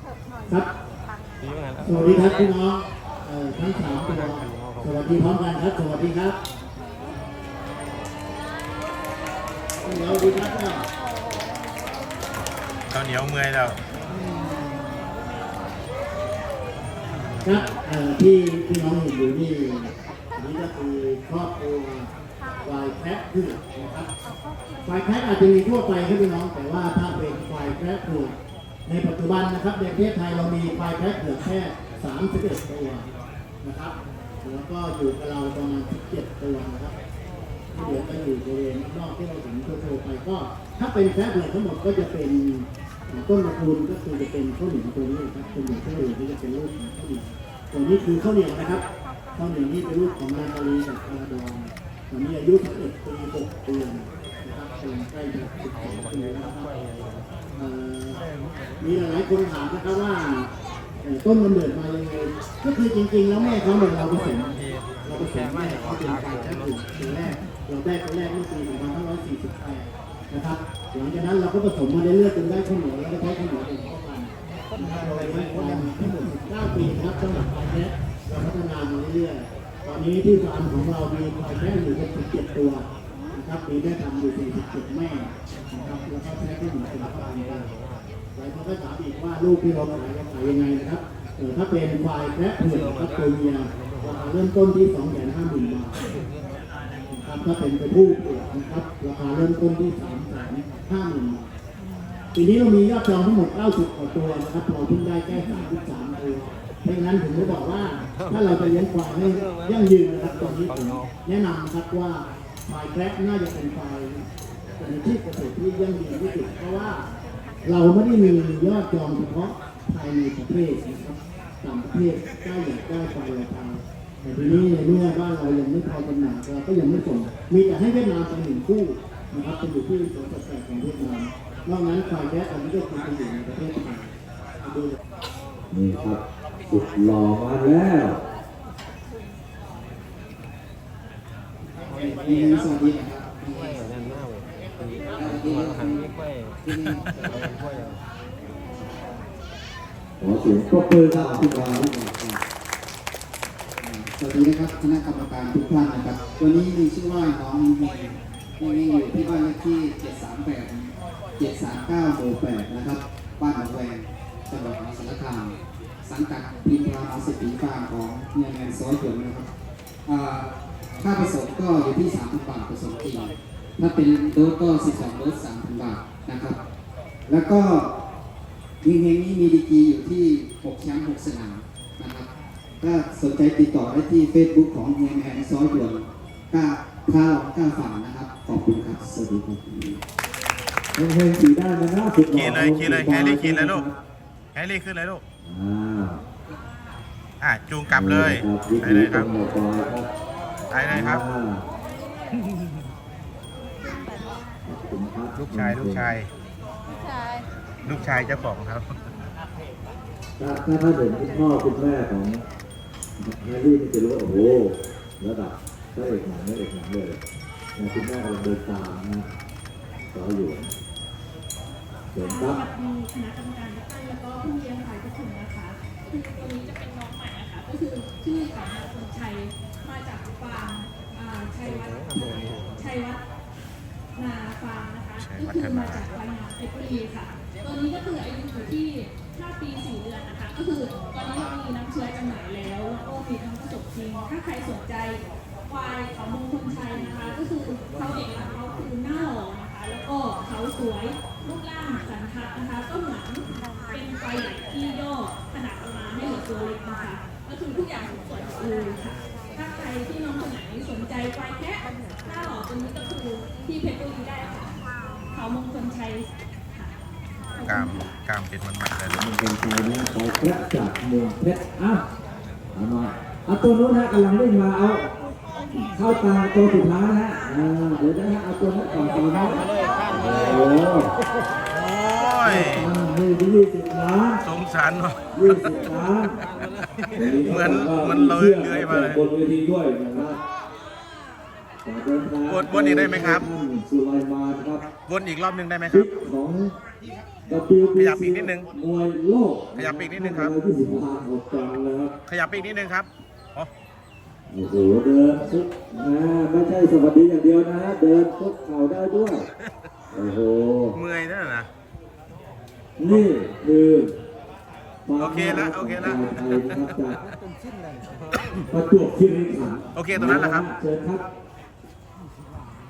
ครับ สวัสดีครับพี่น้องเอ่อทั้งสามตัวสวัสดีพร้อมกันครับ สวัสดีครับสวัสดีครับ ข้าวเหนียวเมื่อยแล้วครับเอ่อที่พี่น้องเห็นอยู่นี่อันนี้ก็คือครอบครัว ควายแคระเผือนะครับควายแคระอาจจะมีทั่วไปครับพี่น้อง แต่ว่าถ้าเป็นควายแคระเผือกในปัจจุบันนะครับในประเทศไทยเรามีควายแคระเผือกแค่31ตัวนะครับแล้วก็อยู่กับเราประมาณ17ตัวนะครับที่เหลือก็อยู่บริเวณรอบๆที่เราเห็นทั่วๆไปก็ ถ้าเป็นแคระเผือกทั้งหมดก็จะเป็นต้นตระกูลก็คือจะเป็นข้าวเหนียวตัวนี้ครับข้าวเหนียวข้าวเหนียวที่จะเป็นลูกของข้าวเหนียวตัวนี้คือข้าวเหนียวนะครับข้าวเหนียวนี่เป็นลูกของนาตาลีกับพาราดอน ตอนนี้อายุ11ปี6เดือนนะครับกำลังใกล้จะ12ปีแล้วนะครับมีหลายๆคนถามนะครับว่าต้นกำเนิดมายังไงก็คือจริงๆ แล้วแม่เขาเนี่ยเราผสมเราผสมแม่เขาเป็นการแค่ถูกตัวแรกเราได้ตัวแรกเมื่อปี2548นะครับหลังจากนั้นเราก็ผสมมาเรื่อยๆจนได้ข้าวเหนียวแล้วก็ใช้ข้าวเหนียวเป็นพ่อพันนะครับเราได้ความทั้งหมด19ปีนะครับสำหรับควายแคเราพัฒนามาเรื่อยๆ ตอนนี้ที่ฟาร์มของเรามีควายแคะอยู่67ตัวนะครับ มีแม่ทำอยู่47แม่นะครับ แล้วก็แพ้ที่หนึ่งเป็นพ่อพันธุ์ได้หลายคนก็ถามอีกว่าลูกที่เราขายเราขายยังไงนะครับเออถ้าเป็นควายแพะเผือกนะครับตัวเมียราคาเริ่มต้นที่2 5 0 0 0 0บาทนะครับถ้าเป็นตัวผู้เผือกนะครับ ราคาเริ่มต้นที่3 5 0 0 0 0บาท ปีนี้เรามียอดจองทั้งหมด 90กว่าตัวนะครับเราเพิ่งได้แค่33ตัวเพราะฉะนั้นผมจะบอกว่า ถ้าเราจะเลี้ยงควายให้ยั่งยืนนะครับตอนนี้ผมแนะนำครับว่าควายแพะน่าจะเป็นควายเป็นอาชีพเกษตรที่ยั่งยืนที่สุดเพราะว่าเราไม่ได้มียอดจองเฉพาะภายในประเทศนะครับต่างประเทศเจ้าอยากได้ไปเราทำแต่ทีนี้ในเมื่อบ้านเรายังไม่พอจำหน่ายเราก็ยังไม่ส่งมีแต่ให้เวียดนามไปหนึ่งคู่นะครับเป็นอยู่ที่สวนสัตว์แปลกของเวียดนาม นอกนั้นควายแท้อันนี้ก็คือเป็นอยู่ในประเทศไทยดูนี่ครับสุดหล่อมาแล้วนี่สวัสดีครับขอเสียงปรบมือครับพี่หมอสวัสดีนะครับคณะกรรมการทุกท่านนะครับ วันนี้มีชื่อว่าน้องเฮงเฮงอยู่ที่บ้านเลขที่ 738 739หมู่8นะครับ บ้านหนองแวงจังหวัดมหาสารคาม สังกัดพิมพ์รามาสตีฟาร์มของเนียนแมนซอยเดือนนะครับอ่าค่าผสมก็อยู่ที่ 3,000 บาทผสมจริงถ้าเป็นโดสก็ 12 โดส 3,000 บาทนะครับ แล้วก็เฮงเฮงนี้มีดีกีอยู่ที่ 6 แชมป์ 6 สนามนะครับก็สนใจติดต่อได้ที่ Facebook ของเฮียแมนซอยด่วน กล้าข้าวกล้าฝันนะครับ ขอบคุณครับ สวัสดีครับเฮงๆสีด้านนะนะสุดหล่อขี่เลยขี่เลยแฮร์รี่ขี่เลยลูกแฮร์รี่ขึ้นเลยลูกอ่าอะจูงกลับเลยครับไปเลยครับวิธีการครับไปเลยครับอ่าขอบคุณครับ ลูกชายลูกชาย ลูกชายเจ้าของครับถ้าถ้าถ้าเห็นคุณพ่อคุณแม่ของแฮร์รี่นี่จะรู้ว่าโอ้โหระดับ พระเอกหนังพระเอกหนังเลยนะคุณแม่กำลังเดินตามนะสออยู่เชิญครับสวัสดีคณะกรรมการทุกท่านแล้วก็ผู้เลี้ยงควายทุกคนนะคะคือตัวนี้จะเป็นน้องใหม่นะคะก็คือชื่อของนายคนชัยมาจากฟาร์มอ่าชัยวัฒน์ชัยวัฒน์นาฟาร์มนะคะก็คือมาจากควายงามเพชรบุรีค่ะตัวนี้ก็คืออายุอยู่ที่ 5 ปี 4 เดือนนะคะ ก็คือตอนนี้เรามีน้ำเชื้อจำหน่ายแล้วแล้วก็มีทั้งผสมจริงถ้าใครสนใจ ควายของมงคลชัยนะคะ ก็คือเขาเอกลักษณ์เขาคือหน้าหล่อนะคะ แล้วก็เขาสวยรูปร่างสันทัดนะคะก็เหมือนเป็นไฟใหญ่ที่ย่อขนาดออกมาให้เหลือตัวเล็กนะคะก็คือทุกอย่างสวยหมดเลยค่ะถ้าใครที่น้องคนไหนสนใจควายแคะหน้าหล่อตัวนี้ก็คือที่เพชรบุรีได้ค่ะเขามงคลชัยค่ะกล้ามกล้ามเป็นมันๆเลยลูกมันเป็นใจนะขอพระจากเมืองเพชรอ้าวเอามาเอาตัวนู้นนะกำลังวิ่งมาเอา เข้าตาตัวสุดท้ายนะฮะอ่าเดี๋ยวนะฮะเอาตัวนั้นก่อนตัวนั้นโอ้โหโอ้ยอ่านี่ยี่สิบล้านสงสารว่ะยี่สิบล้านเหมือนเหมือนเลื้อยเลื้อยมาเลยบนเวทีด้วยนะครับขอเดินทางวนวนอีกได้ไหมครับท่านสุไลมานครับวนอีกรอบหนึงได้ไหมคพิรับกของขยับอีกนิดนึงมวยโลกขยับอีกนิดนึงครับที่สิบล้านออกกลางนะครับขยับไปอีกนิดนึงครับอ๋อ โอ้โหเดินคุกนะไม่ใช่สวัสดีอย่างเดียวนะ เดินคุกเข่าได้ด้วย โอ้โห เมื่อยนั่นนะ นี่คือวามโอเคละโอเคละของชาวไทยนะครับจากประจวบคีรีขันธ์โอเคตรงนั้นแหละครับเชิญครับ